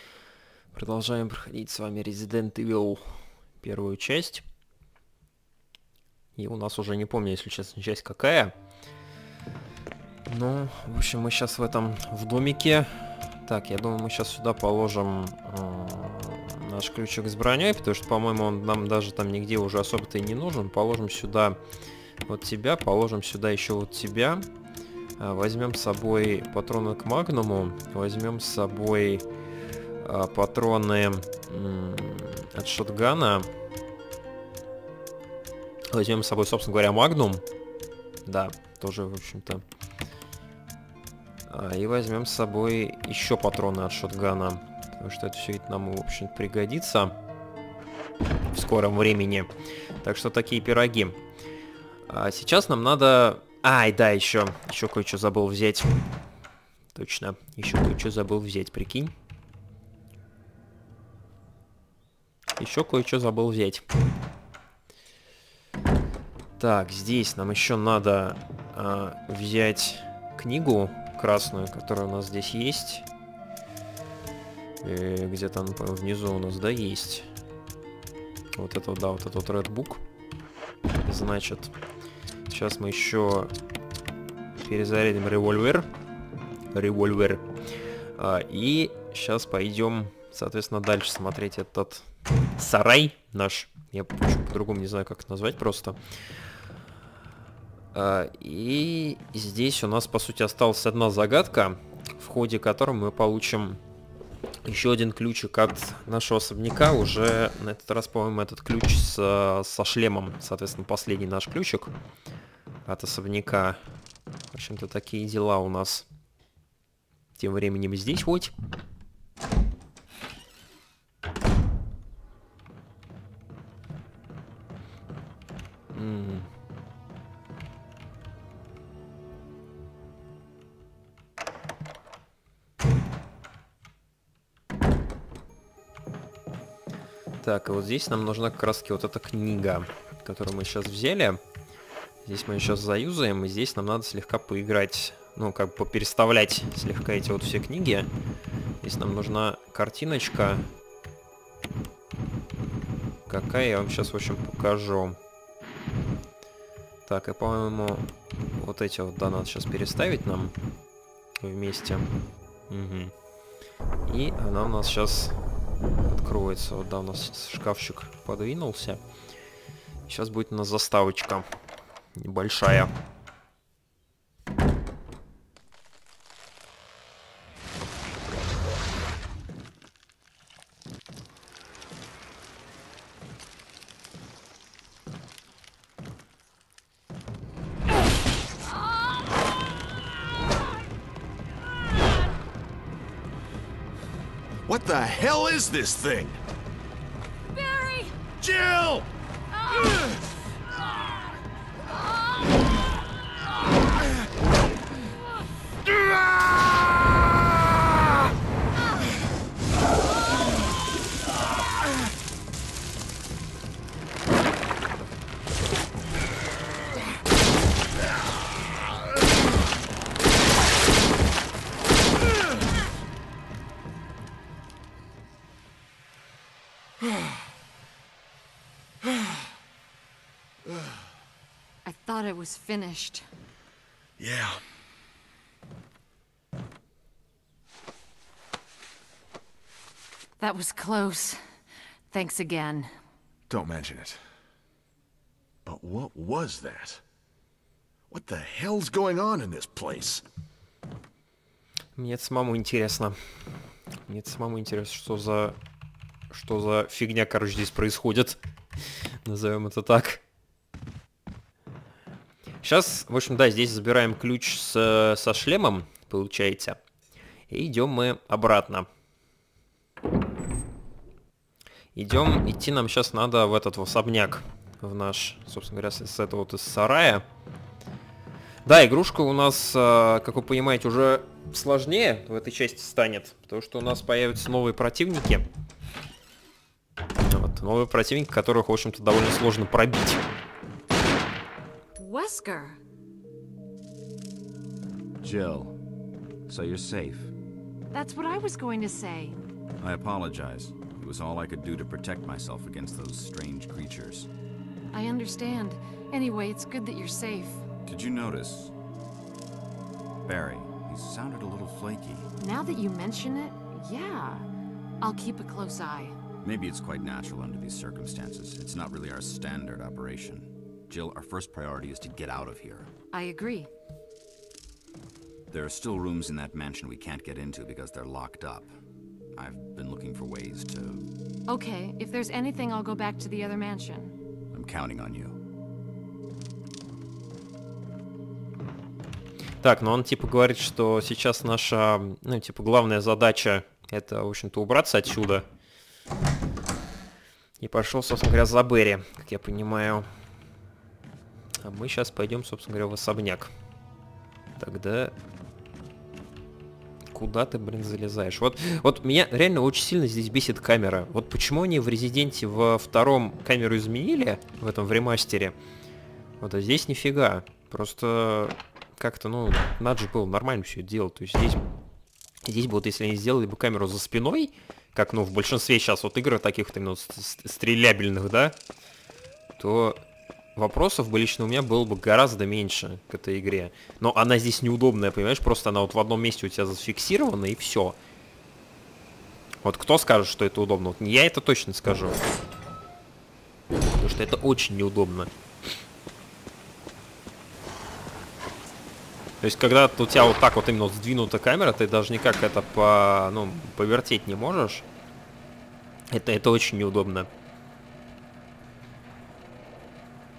Продолжаем проходить с вами Resident Evil первую часть. И у нас уже не помню, если честно, часть какая. Ну, в общем, мы сейчас в этом, в домике. Так, я думаю, мы сейчас сюда положим э, наш ключик с броней, потому что, по-моему, он нам даже там нигде уже особо-то и не нужен. Положим сюда вот тебя, положим сюда еще вот тебя. Э, возьмем с собой патроны к магнуму, возьмем с собой э, патроны от шотгана. Возьмем с собой, собственно говоря, магнум. Да, тоже, в общем-то. А, и возьмем с собой еще патроны от шотгана. Потому что это все нам, в общем пригодится в скором времени. Так что такие пироги. А сейчас нам надо... Ай, да, еще, еще кое-что забыл взять. Точно, еще кое-что забыл взять, прикинь. Еще кое-что забыл взять. Так, здесь нам еще надо э, взять книгу красную, которая у нас здесь есть. Э, Где-то она, внизу у нас, да, есть. Вот это, да, вот этот Red Book. Значит, сейчас мы еще перезарядим револьвер. Револьвер. А, и сейчас пойдем, соответственно, дальше смотреть этот сарай наш. Я по-другому не знаю, как это назвать просто. А, и здесь у нас, по сути, осталась одна загадка, в ходе которой мы получим еще один ключик от нашего особняка. Уже на этот раз, по-моему, этот ключ с, со шлемом. Соответственно, последний наш ключик от особняка. В общем-то, такие дела у нас. Тем временем здесь вот. Так, и вот здесь нам нужна как раз вот эта книга, которую мы сейчас взяли. Здесь мы сейчас заюзаем, и здесь нам надо слегка поиграть, ну, как бы переставлять слегка эти вот все книги. Здесь нам нужна картиночка. Какая, я вам сейчас, в общем, покажу. Так, и, по-моему, вот эти вот, да, надо сейчас переставить нам вместе. Угу. И она у нас сейчас откроется. Вот да, у нас шкафчик подвинулся. Сейчас будет у нас заставочка Небольшая. What the hell is this thing? Barry! Jill! Thought it was finished. Yeah. That was close. Thanks again. Don't mention it. But what was that? What the hell's going on in this place? Мне самому интересно. Мне самому интересно, что за... Что за фигня, короче, здесь происходит. Назовем это так. Сейчас, в общем, да, здесь забираем ключ с, со шлемом, получается. И идем мы обратно. Идем, идти нам сейчас надо в этот в особняк. В наш, собственно говоря, с, с этого вот из сарая. Да, игрушка у нас, как вы понимаете, уже сложнее в этой части станет. Потому что у нас появятся новые противники. Вот, новые противники, которых, в общем-то, довольно сложно пробить. Wesker! Jill, so you're safe. That's what I was going to say. I apologize. It was all I could do to protect myself against those strange creatures. I understand. Anyway, it's good that you're safe. Did you notice? Barry, he sounded a little flaky. Now that you mention it, yeah. I'll keep a close eye. Maybe it's quite natural under these circumstances. It's not really our standard operation. Jill, our first priority is to get out of here. I agree. There are still rooms in that mansion we can't get into because they're locked up. I've been looking for ways to... Okay, if there's anything, I'll go back to the other mansion. I'm counting on you. Так, но он типа говорит, что сейчас наша, ну, типа, главная задача это, в общем-то, убраться отсюда. И пошел, собственно говоря, за Берри, как я понимаю. А мы сейчас пойдем, собственно говоря, в особняк. Тогда... Куда ты, блин, залезаешь? Вот, вот меня реально очень сильно здесь бесит камера. Вот почему они в Резиденте во втором камеру изменили, в этом в ремастере, вот, а здесь нифига. Просто как-то, ну, надо же было нормально все это делать. То есть здесь, здесь бы вот если они сделали бы камеру за спиной, как, ну, в большинстве сейчас вот игр таких, вот, именно стрелябельных, да, то вопросов бы лично у меня было бы гораздо меньше к этой игре. Но она здесь неудобная, понимаешь? Просто она вот в одном месте у тебя зафиксирована, и все. Вот кто скажет, что это удобно? Вот я это точно скажу. Потому что это очень неудобно. То есть, когда у тебя вот так вот именно вот сдвинута камера, ты даже никак это по, ну, повертеть не можешь. Это, это очень неудобно.